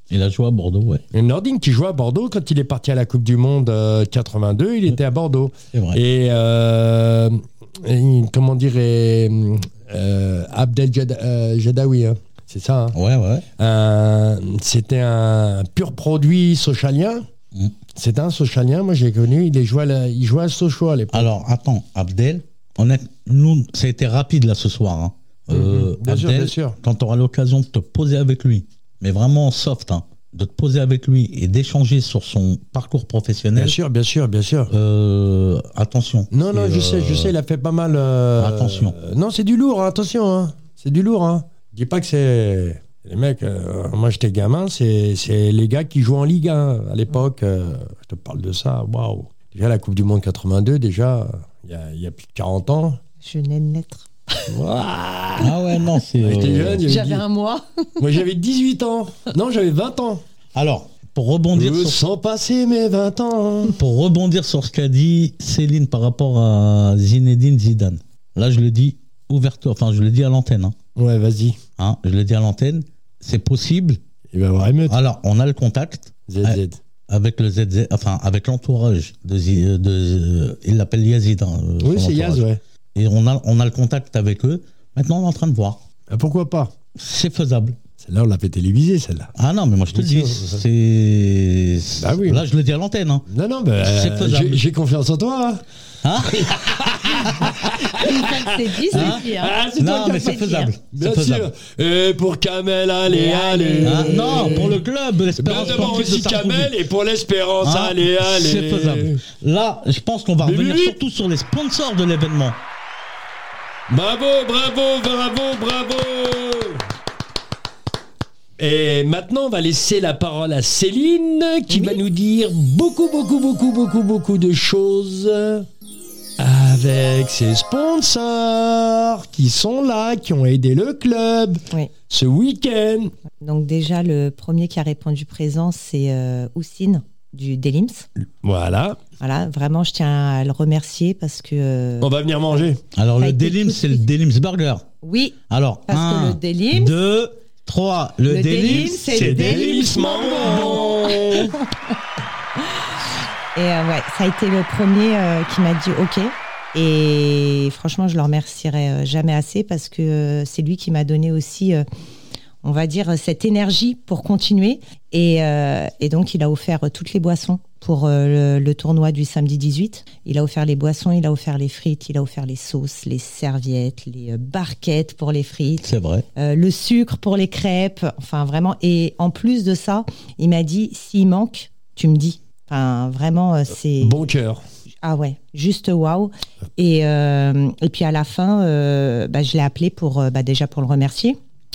Il a joué à Bordeaux, ouais. Et Nordine qui joue à Bordeaux quand il est parti à la Coupe du Monde euh, 82, il était à Bordeaux. C'est vrai. Et, euh, et comment dire, et, euh, Abdel Jad- euh, Jadawi, hein, c'est ça. hein. Ouais, ouais. Euh, C'était un pur produit sochalien. Mm. C'était un sochalien, moi j'ai connu, il, est joué à la- il jouait à Sochaux à l'époque. Alors, attends, Abdel, honnête, nous, ça a été rapide là ce soir. hein. Mhm. Euh, bien sûr, Abdel, bien sûr. quand tu auras l'occasion de te poser avec lui, mais vraiment soft, hein, de te poser avec lui et d'échanger sur son parcours professionnel, Bien sûr, bien sûr, bien sûr. euh, attention. Non, non, Et, je sais, je euh, sais, il a fait pas mal. euh, Attention. euh, non, c'est du lourd, hein, attention. hein. C'est du lourd. Hein. Je dis pas que c'est. Les mecs, euh, moi j'étais gamin, c'est c'est les gars qui jouent en Ligue 1 à l'époque. euh, je te parle de ça, waouh. Déjà la Coupe du Monde 82, déjà, il y a- il y, a plus de 40 ans. Je venais de naître. Waouh. Ah ouais, non, c'est. J'étais euh, jeune, j'avais dix- J'avais un mois. moi j'avais 18 ans. Non, j'avais 20 ans. Alors, pour rebondir, Je sur, sens passer mes 20 ans. hein. pour rebondir sur ce qu'a dit Céline par rapport à Zinedine Zidane, là, je le dis ouvertement, enfin, je le dis à l'antenne. hein. Ouais, vas-y. Hein, je le dis à l'antenne, c'est possible. Il va y avoir émeute. Alors, on a le contact. ZZ. avec le ZZ, enfin avec l'entourage de, Zi- euh, de euh, il l'appelle Yazid. hein, euh, Oui, son c'est entourage. Yaz, ouais. Et on a on a le contact avec eux. Maintenant, on est en train de voir. Ah, pourquoi pas C'est faisable. Celle-là, on l'a fait téléviser, celle-là. Ah non, mais moi je te le Bien dis, sûr. c'est Bah oui. là je le dis à l'antenne. Hein. Non, non, bah, C'est faisable. j'ai- j'ai confiance en toi. hein. C'est dit, c'est dit. hein. Ah, c'est Non, toi qui as mais fait- c'est faisable. Bien C'est faisable. sûr. Et pour Kamel, allez, Et allez. allez. Hein, non, pour le club, l'espérance Maintenant sportive de aussi Sartrouville. Kamel et pour l'espérance, Hein, allez, allez. C'est faisable. Là, je pense qu'on va Mais revenir oui. surtout sur les sponsors de l'événement. Bravo, bravo, bravo, bravo. Et maintenant, on va laisser la parole à Céline qui va nous dire beaucoup, beaucoup, beaucoup, beaucoup, beaucoup de choses avec ses sponsors qui sont là, qui ont aidé le club Oui. ce week-end. Donc déjà, le premier qui a répondu présent, c'est euh, Houssine du Delims. Voilà. Voilà, vraiment, je tiens à le remercier parce que... euh, On va venir manger. Alors Ça a le été Delims, tout de c'est le suite. Delims Burger. Oui, Alors parce un, que le Delims... 2, 3. Le, Le délice, délice, c'est c'est le délice. délice. Et euh, ouais, ça a été le premier euh, qui m'a dit OK. Et franchement, je le remercierai euh, jamais assez parce que euh, c'est lui qui m'a donné aussi, euh, on va dire, euh, cette énergie pour continuer. Et, euh, et donc, il a offert euh, toutes les boissons pour euh, le, le tournoi du samedi 18. Il a offert les boissons, il a offert les frites, il a offert les sauces, les serviettes, les euh, barquettes pour les frites. C'est vrai. Euh, le sucre pour les crêpes, enfin vraiment. Et en plus de ça, il m'a dit s'il manque, tu me dis. Enfin, vraiment, euh, c'est. Bon cœur. Ah ouais, juste waouh. Et, euh, et puis à la fin, euh, bah, je l'ai appelé pour, euh, bah, déjà pour le remercier.